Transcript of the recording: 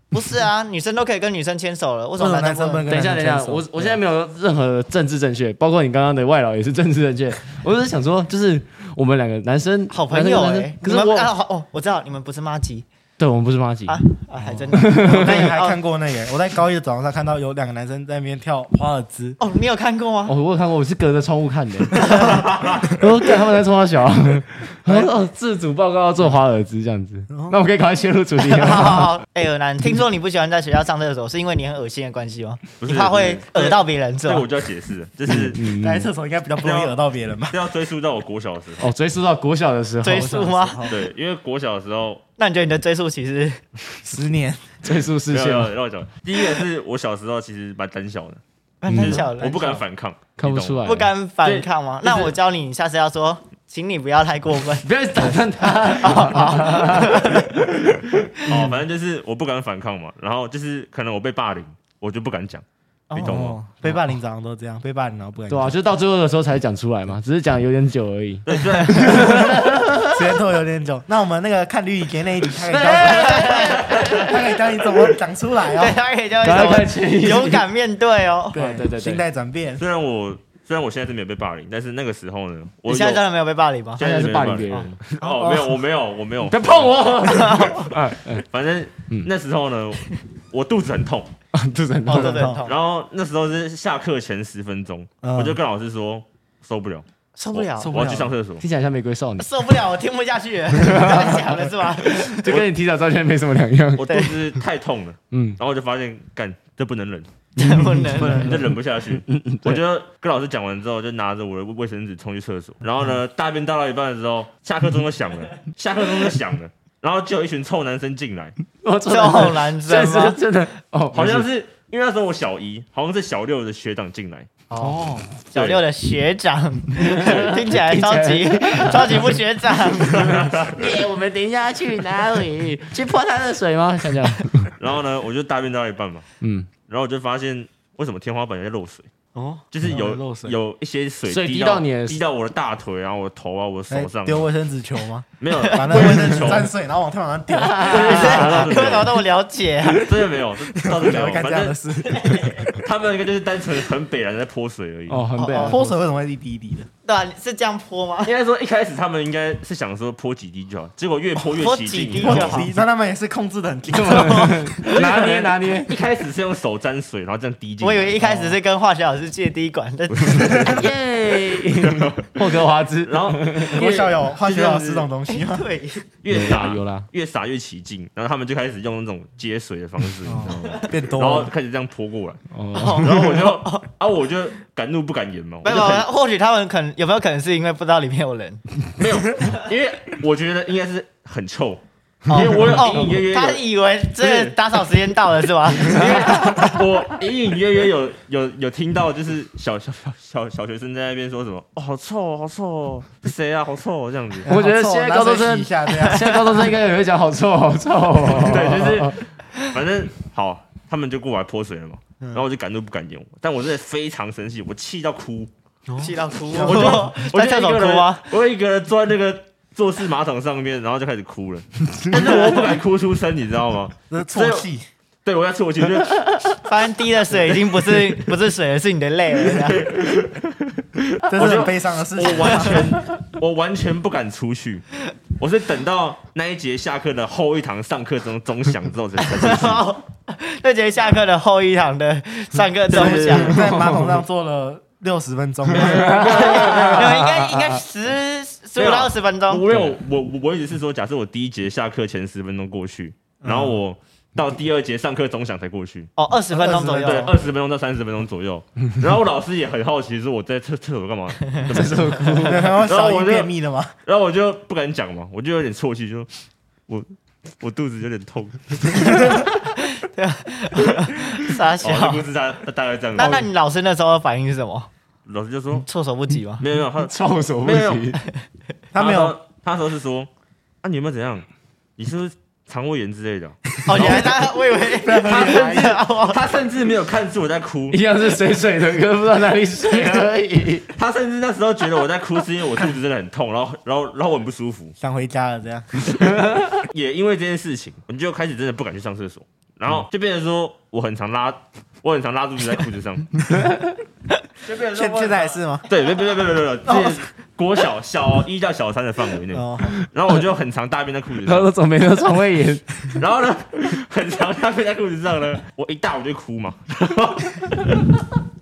不是啊，女生都可以跟女生牵手了，为为什什么么男男生生不不能能？等一下，等一下，我我现在没有任何政治正确，包括你刚刚的外劳也是政治正 确。我只是想说，就是我们两个男生好朋友男生跟男哎生，可你是们我嗯啊好哦，我知道你们不是妈吉对我们不是妈吉啊啊，还 真的，我那你还哦看过那个？我在高一的早上上看到有两个男生在那边跳华尔兹，哦，你有看过吗？ 哦，我有看过，我是隔着窗户 看的。我说干他们在冲他小， 然后说哦，自主报告要做华尔兹这样子。那我可以赶快切入主题好了。 好好，哎，尔南，听说你不喜欢在学校上厕所，是因为你很恶心的关系吗？不是你怕会恶到别人是这个吧我？就要解释了，就是嗯在厕所应该比较不容易惹到 别人吧？这要追溯到我国小的时候。哦，追溯到国小的时候， 追溯吗？对，因为国小的时候，那你觉得你的追溯其实十年，追溯视没有没线有吗，让我讲。第一个是我小时候其实蛮胆小的，蛮胆小的？嗯我不敢反抗，看你不懂出吗。来，不，敢反抗吗？那我教你，你下次要说，请你不要太过分。不要一直打断他。 哦，反正就是我不敢反抗嘛，然后就是可能我被霸凌，我就不敢讲，你懂吗？哦？被霸凌早上都这样，被霸凌然后不敢对啊，讲，就到最后的时候才讲出来嘛，只是讲有点久而已。对，虽然时间拖有点久。那我们那个看吕以杰那一集，他可以教你，他可以教你怎么讲出来 对，哦。他可以叫赶快你看前一勇敢面对哦。对对对对心态转变。虽然我虽然我现在是没有被霸凌，但是那个时候呢，我你现在有真的没有被霸凌吗？现在是没有霸凌别人，哦，没有，我没有，我没有不，要碰我， 反正嗯那时候呢，我肚子很痛，肚子很哦，痛。真的很痛，然后那时候是下课前十分钟，嗯我就跟老师说受不了，受不了，受不我了要去上 厕所。听起来像玫 瑰少女，受不了，我听不下去了， 太假了是吧？就跟你提早照片没什么两样。我肚子太痛了，嗯，然后我就发现干这不能忍， 不不能。然就忍不下去。我觉得跟老师讲完之后，就拿着我的卫生纸冲去厕所，然后呢，大便大到一半的时候，下课钟就响了，下课钟就响了，然后就有一群臭男生进来，我这种男生真吗是？真的哦，好像是因为那时候我小一，好像是小六的学长进来，哦， 小六的学长， 听起来超级超级不学长。耶我们等一下要去哪里？去泼他的水吗？想想，然后呢，我就大便到一半嘛，嗯，然后我就发现为什么天花板有在漏水。哦，就是有漏水有一些水水滴滴到你的滴到我的大腿啊，我的头啊，我的手上，哎丢卫生纸球吗？没有，把那我个也卫是生纸球沾水，然后往天往上 丢，你为什么那么了解 啊？真的没有，到底没才有会，干反这样的正事。他们应该就是单纯很北然地在泼水而已。哦，很对啊， 泼水为什么会一滴一滴的？对啊，你是这样泼吗？应该说一开始他们应该是想说泼几滴就好，结果越泼越泼起几劲，滴你知就道好吗好那他们也是控制的很紧。拿捏 拿捏，一开始是用手沾水，然后这样滴进去。 我以为一开始是跟化学老师借滴管，但耶，霍格华兹，然后国小有化学老师这种东西吗？ 对，越撒 有啦，越撒越起劲，然后他们就开始用那种接水的方式，你知道吗？ 变多然后了，开始这样泼过来，哦，然后我就啊，我就敢怒不敢言嘛，没我就有，很或许他们可能有没有可能是因为不知道里面有人？没有，因为我觉得应该是很臭，因哦为我有哦隐隐约约有，他以为这不是打扫时间到了是吧？我隐隐约约有 有有听到，就是小小小小小学生在那边说什么，哦，好臭哦，好臭哦，是谁啊，好臭哦，这样子。 哎我觉得啊现在高中拿水生洗一下 这样，啊现在高中生应该也会讲好臭好臭哦， 对，就是反正好，他们就过来泼水了嘛，嗯然后我就敢怒不敢言，但我真的非常生气，我气到哭，气到哭，我就我哦在就厕一所个哭人吗？，我一个人坐在那个坐式马桶上面，然后就开始哭了， 但是我又不敢哭出声，你知道吗？这是错气。对，我在啜泣，我就发现滴的水已经不是 不是水了，是你的泪了这样。这是很悲伤的事 情。完 全，我完全不敢出去。我是等到那一节下课的后一堂上课钟钟响之后才才 出去。那节下课的后一堂的上课钟响，没在马桶上坐了六十分钟，有应该应该十十五到二十分钟。我没有，我我我一直是说，假设我第一节下课前十分钟过去，嗯然后我到第二节上课钟响才过去，哦，二十分钟左右对， 20。二十分钟到三十分钟左右。嗯然后我老师也很好奇，说我在厕厕所 干嘛？这 首歌然后小姨便秘了吗？然后我就不敢讲嘛，我就有点啜泣，就说我我肚子有点痛。傻哦，这 笑故。事大大大概这样那那子。你老师那时候的反应是什么？老师就说措手不及吗？没有没有，他措手不没有及，他没有，说，他说是说，啊，你有没有怎样？你是不是肠胃炎之类的 啊？哦，原来他，我以为他甚至哦他甚至没有看出我在哭，一样是水水的，可是不知道哪里水而已。他甚至那时候觉得我在哭是因为我肚子真的很痛，然后然后然后我很不舒服，想回家了这样。也因为这件事情，我就开始真的不敢去上厕所，然嗯后就变成说我很常拉，我很常拉肚子在裤子 上，就变成说现我现在还是吗？ 对，别别别别别别，这是国小小一到小三的范围内，哦，然后我就很常大便在裤子 然上后，说怎么没有肠胃炎？ 然后呢，很常大便在裤子上呢，我一大我就哭嘛， 同